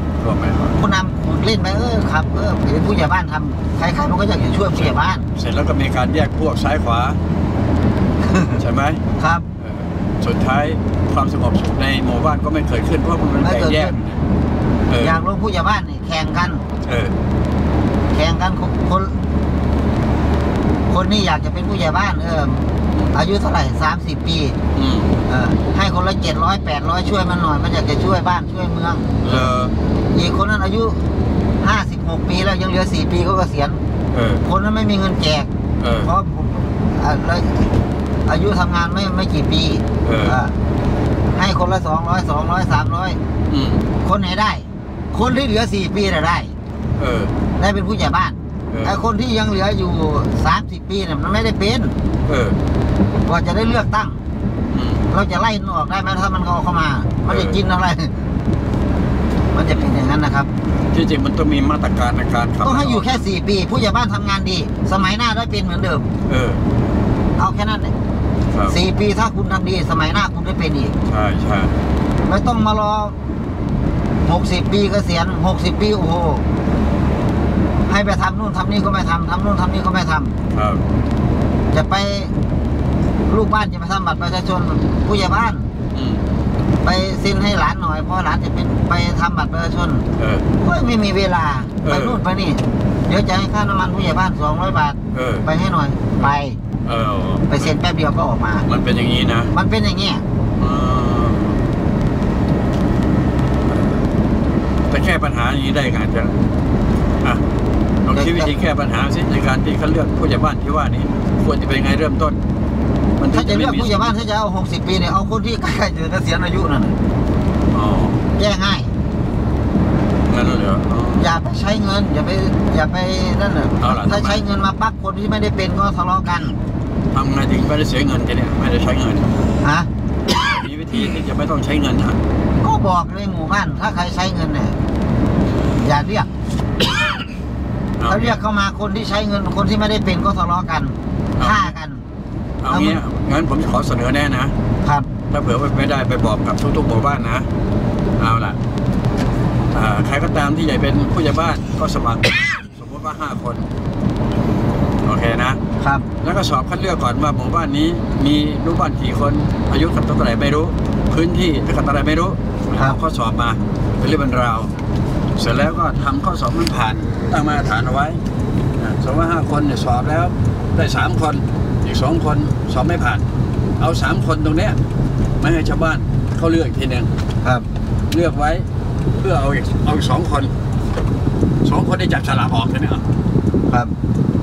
ก็ไม่เอาผู้นำเล่นไปเออครับเออเป็นผู้ใหญ่บ้านทำใครๆมันก็อยากจะช่วยผู้ใหญ่บ้าน เสร็จแล้วก็มีการแยกพวกซ้ายขวา ใช่ไหมครับเออสุดท้ายความสงบสุขในหมู่บ้านก็ไม่เคยขึ้นเพราะมันไม่แตกเกิดแยกขึ้นเอออยากลงผู้ใหญ่บ้านนี่แข่งกันเออแข่งกันคนคนคนนี้อยากจะเป็นผู้ใหญ่บ้านเออ อายุเท่าไหร่สามสิบปีอืมเออให้คนละเจ็ดร้อยแปดร้อยช่วยมันหน่อย มันอยากจะช่วยบ้านช่วยเมืองเลออีกคนนั้นอายุห้าสิบหกปีแล้วยังเหลือสี่ปีก็เกษียณเออคนนั้นไม่มีเงินแจกเออเพราะผมอ่าแล้วอายุทำงานไม่ไม่กี่ปีเออ เออให้คนละสองร้อยสองร้อยสามร้อยอืมคนไหนได้ คนที่เหลือสี่ปีน่ะได้ เออ ได้เป็นผู้ใหญ่บ้านเออไอ้คนที่ยังเหลืออยู่สามสิบปีเนี่ยมันไม่ได้เป็น เออ กว่าจะได้เลือกตั้งอืมเราจะไล่มันออกได้ไหมถ้ามันเอาเข้ามา มันจะเออกินอะไร มันจะเป็นอย่างนั้นนะครับ ที่จริงมันต้องมีมาตรการในการขับต้องให้อยู่แค่สี่ปี ผู้ใหญ่บ้านทำงานดี สมัยหน้าได้เป็นเหมือนเดิม เออ เอาแค่นั้นเลยครับสี่ปีถ้าคุณทำดี สมัยหน้าคุณได้เป็นอีก ใช่ใช่ไม่ต้องมารอหกสิบปีเกษียณหกสิบปีโอ้โห ให้ไปทำนู่นทำนี่ก็ไม่ทำทำนู่นทำนี่ก็ไม่ทำ ครับ จะไป ลูกบ้านจะไปทำบัตรประชาชนผู้ใหญ่บ้าน อืมไปเซ็นให้หลานหน่อยเพราะหลานจะเป็นไปทำบัตรประชาชนเออเฮ้ยไม่มีเวลาเออไปนู่นไปนี่ เดี๋ยวจะให้ค่าน้ำมันผู้ใหญ่บ้านสองร้อยบาท เออ ไปให้หน่อยไปเออ ไปเซ็นแป๊บเดียวก็ออกมา มันเป็นอย่างนี้นะมันเป็นอย่างเงี้ยเออแต่แก้ปัญหาอย่างนี้ได้ไงจะอะลองคิดวิธีแก้ปัญหาสิในการที่เขาเลือกผู้ใหญ่บ้านที่ว่านี้ ควรจะเป็นยังไงเริ่มต้น มันถึถ้างจะเลือกไม่มีผู้ใหญ่บ้านถ้าจะเอาหกสิบปีเนี่ยเอาคนที่ใกล้จะเกษียณอายุนั่นน่ะอ๋อแก้ง่ายนั่นเหรออ๋ออย่าไปใช้เงิน อย่าไปอย่าไปนั่นน่ะเอาล่ะถ้าทำไมใช้เงินมาปั๊บคนที่ไม่ได้เป็นก็ทะเลาะกันทำไงถึงไม่ได้เสียเงินจะเนี่ยไม่ได้ใช้เงินฮะมีวิธีที่จะไม่ต้องใช้เงินอะก็บอกในหมู่บ้านถ้าใครใช้เงินเนี่ยอย่าเรียกเขาเรียกเข้ามาคนที่ใช้เงินคนที่ไม่ได้เป็นก็ทะเลาะกันฆ่ากัน เอางี้งั้นผมขอเสนอแน่นะครับ ถ้าเผื่อว่าไม่ได้ไปบอกกับทุกๆหมู่บ้านนะ เอาล่ะอ่าใครก็ตามที่ใหญ่เป็นผู้ใหญ่บ้านก็สมัคร สมมติว่าห้าคน โอเคนะ ครับ แล้วก็สอบคัดเลือกก่อนว่าหมู่บ้านนี้มีลูกบ้านกี่คน อายุกันเท่าไหร่ไม่รู้ พื้นที่เท่าไหร่ไม่รู้ครับเอาข้อสอบมาเป็นเรื่องเป็นราว เสร็จแล้วก็ทำข้อสอบมันผ่านตั้งมาตรฐานเอาไว้อ่าสมมติว่าห้าคนเนี่ยสอบแล้วได้สามคน อีกสองคนสอบไม่ผ่าน เอาสามคนตรงเนี้ยไม่ให้ชาวบ้านเขาเลือกอีกทีหนึ่งครับ เลือกไว้เพื่อเอาอีกเอาอีกสองคนสองคนได้จับฉลากออกเลยเนี่ยครับ